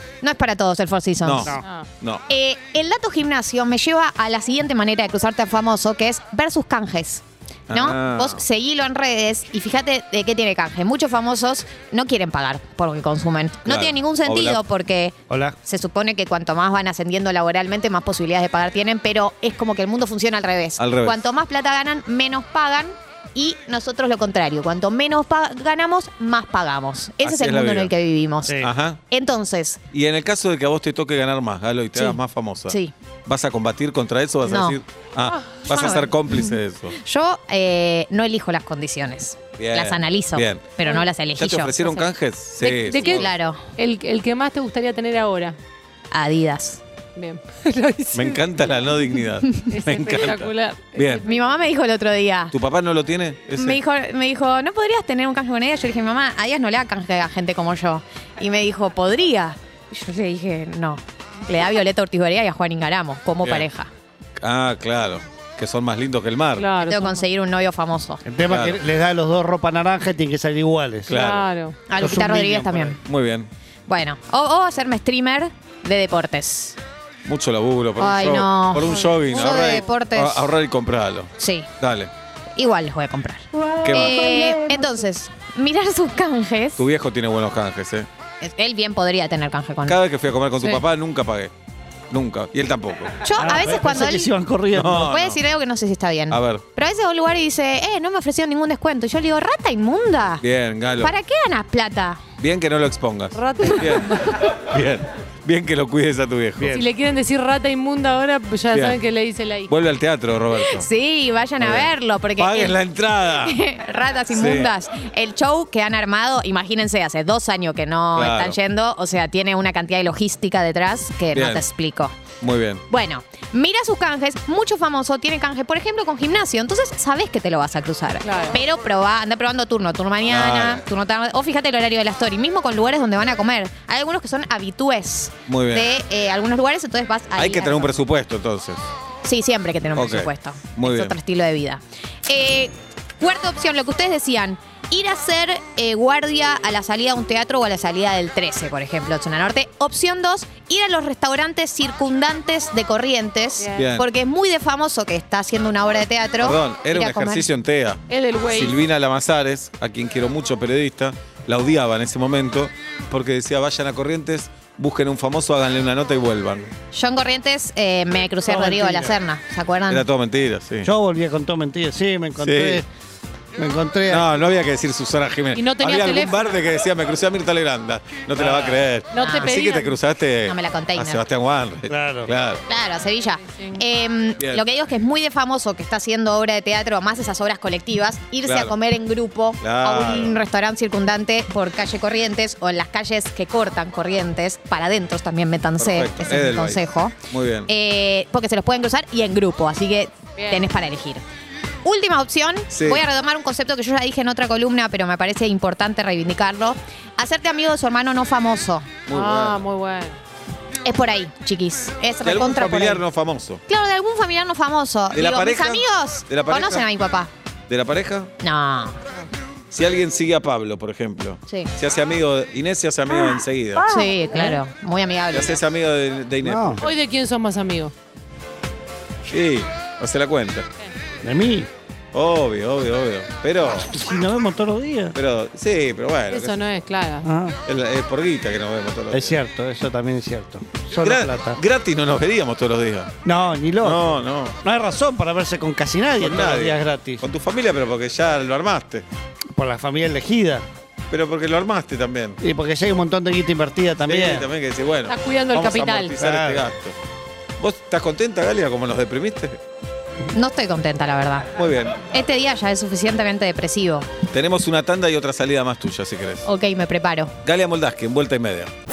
No es para todos el Four No, Seasons. No. no. Eh, el dato gimnasio me lleva a la siguiente manera de cruzarte a famoso, que es versus canjes. ¿No? Ah. Vos seguilo en redes y fíjate de qué tiene canje. Muchos famosos no quieren pagar por lo que consumen. No Claro. tiene ningún sentido Hola. porque Hola. se supone que cuanto más van ascendiendo laboralmente, más posibilidades de pagar tienen, pero es como que el mundo funciona al revés. Al revés. Cuanto más plata ganan, menos pagan. Y nosotros lo contrario, cuanto menos pa- ganamos, más pagamos. Así Ese es el es la mundo en vida. el que vivimos. Sí. Ajá. Entonces, Y en el caso de que a vos te toque ganar más, Galo, y te Sí. hagas más famosa, Sí. ¿vas a combatir contra eso? ¿Vas No. a decir, ah, Ah, vas a bueno. ser cómplice de eso? Yo eh, no elijo las condiciones. Bien, las analizo, bien. pero no las elegí ¿Ya te yo. ofrecieron O sea, canjes? Sí. ¿De- de qué? supongo. Claro, El, el que más te gustaría tener ahora. Adidas. Bien. Lo hice. Me encanta la no dignidad. Es Me encanta. espectacular. Bien. Mi mamá me dijo el otro día. ¿Tu papá no lo tiene? ese? Me dijo, me dijo, ¿no podrías tener un canje con Adidas? Yo le dije, mamá, Adidas no le da canje a gente como yo. Y me dijo, ¿podría? Y yo le dije, no. Le da a Violeta Ortigorea y a Juan Ingaramo como Bien. pareja. Ah, claro. Que son más lindos que el mar. Claro. Tengo que conseguir un novio famoso. El tema es Claro. que les da a los dos ropa naranja y tienen que salir iguales. Claro. Claro. A Sos Lupita un Rodríguez minion, también. Muy bien. Bueno, o, o hacerme streamer de deportes. Mucho laburo por, Ay, un, jog- no. por un jogging. Yo de ahorrar, y- deportes. a- ahorrar y comprarlo. Sí, Dale. igual les voy a comprar. ¿Qué va? Eh, entonces, mirar sus canjes. Tu viejo tiene buenos canjes, ¿eh? Él bien podría tener canje con Cada vez que fui a comer con tu Sí. papá nunca pagué. Nunca. Y él tampoco. Yo Ah, a veces pensé cuando que él... se iban corriendo. No. Voy a decir algo que no sé si está bien. A ver. Pero a veces va a un lugar y dice, eh, no me ofrecieron ningún descuento. Y yo le digo, rata inmunda. Bien, Galo. ¿Para qué ganas plata? Bien que no lo expongas. Rata. Bien. Bien. Bien que lo cuides a tu viejo. Bien. Si le quieren decir rata inmunda ahora, pues ya Bien. saben que le dice la I. Vuelve al teatro, Roberto. Sí, vayan a Muy bien. verlo, porque... Paguen el- la entrada. Ratas Sí. inmundas. El show que han armado, imagínense, hace dos años que no Claro. están yendo, o sea, tiene una cantidad de logística detrás que no Bien. te explico. Muy bien. Bueno, mira sus canjes, mucho famoso tiene canje, por ejemplo, con gimnasio, entonces sabes que te lo vas a cruzar. Claro. Pero probá, anda probando turno, turno mañana, Claro. turno tarde, o fíjate el horario de la story, mismo con lugares donde van a comer. Hay algunos que son habitués Muy bien. de eh, algunos lugares, entonces vas ahí Hay que a tener un comer. presupuesto entonces. Sí, siempre hay que tener un Ok. presupuesto. Muy es bien. otro estilo de vida. Eh, cuarta opción, lo que ustedes decían, Ir a ser eh, guardia a la salida de un teatro o a la salida del 13, por ejemplo, zona norte. Opción 2, ir a los restaurantes circundantes de Corrientes, Bien. Bien. porque es muy de famoso que está haciendo una obra de teatro. Perdón, ir era un a comer. ejercicio en TEA. El del güey. Silvina Lamazares, a quien quiero mucho, periodista, la odiaba en ese momento porque decía vayan a Corrientes, busquen a un famoso, háganle una nota y vuelvan. Yo en Corrientes eh, me crucé a Todo Rodrigo de la mentira. Serna, ¿se acuerdan? Era todo mentira, sí. Yo volví con todo mentira. Sí, me encontré. Sí. Me encontré. a- No, no había que decir Susana Jiménez. Y no tenía había algún teléfono. barde que decía me crucé a Mirta Legranda. No te la va a creer. No te Así que pedían. te cruzaste No me la conté, a no. Sebastián Juan. Claro. Claro. Claro, a Sevilla. Sí. Eh, Bien. lo que digo es que es muy de famoso que está haciendo obra de teatro, más esas obras colectivas, irse Claro. a comer en grupo a Claro. un restaurante circundante por calle Corrientes o en las calles que cortan Corrientes, para adentro también métanse, Perfecto. ese es mi Edelweiss. consejo. Muy bien. Eh, porque se los pueden cruzar y en grupo, así que Bien. tenés para elegir. Última opción, Sí. voy a retomar un concepto que yo ya dije en otra columna, pero me parece importante reivindicarlo. Hacerte amigo de su hermano no famoso. Muy ah, bueno. muy bueno. Es por ahí, chiquis. Es De algún recontra por ahí. familiar no famoso. Claro, de algún familiar no famoso. ¿De la Digo, pareja? mis amigos ¿De la pareja? conocen a mi papá. ¿De la pareja? No. Si alguien sigue a Pablo, por ejemplo. Sí. Ah, Se hace amigo, de- Inés se hace amigo enseguida. Sí, claro. ¿Eh? Muy amigable. Te haces amigo de, de Inés. No. ¿Hoy de quién sos más amigo? Sí, hace la cuenta. De mí. Obvio, obvio, obvio. Pero, Si nos vemos todos los días. pero, sí, pero bueno. qué Eso sé no es, claro. Ah, yo. Es, la- es por guita que nos vemos todos los es días. cierto, eso también es cierto. Solo Gra- plata. Gratis no nos veríamos todos los días. No, ni loco. No. No, no. hay razón para verse con casi nadie Con todos nadie. los días gratis. Con tu familia, pero porque ya lo armaste. Por la familia elegida. Pero porque lo armaste también. Y porque ya hay un montón de guita invertida también. Sí, también que decís, bueno. Estás cuidando el vamos a capital. amortizar este Claro. gasto. ¿Vos estás contenta, Galia, como nos deprimiste? No estoy contenta, la verdad. Muy bien. Este día ya es suficientemente depresivo. Tenemos una tanda y otra salida más tuya, si querés. Ok, me preparo. Galia Moldaski, en vuelta y media.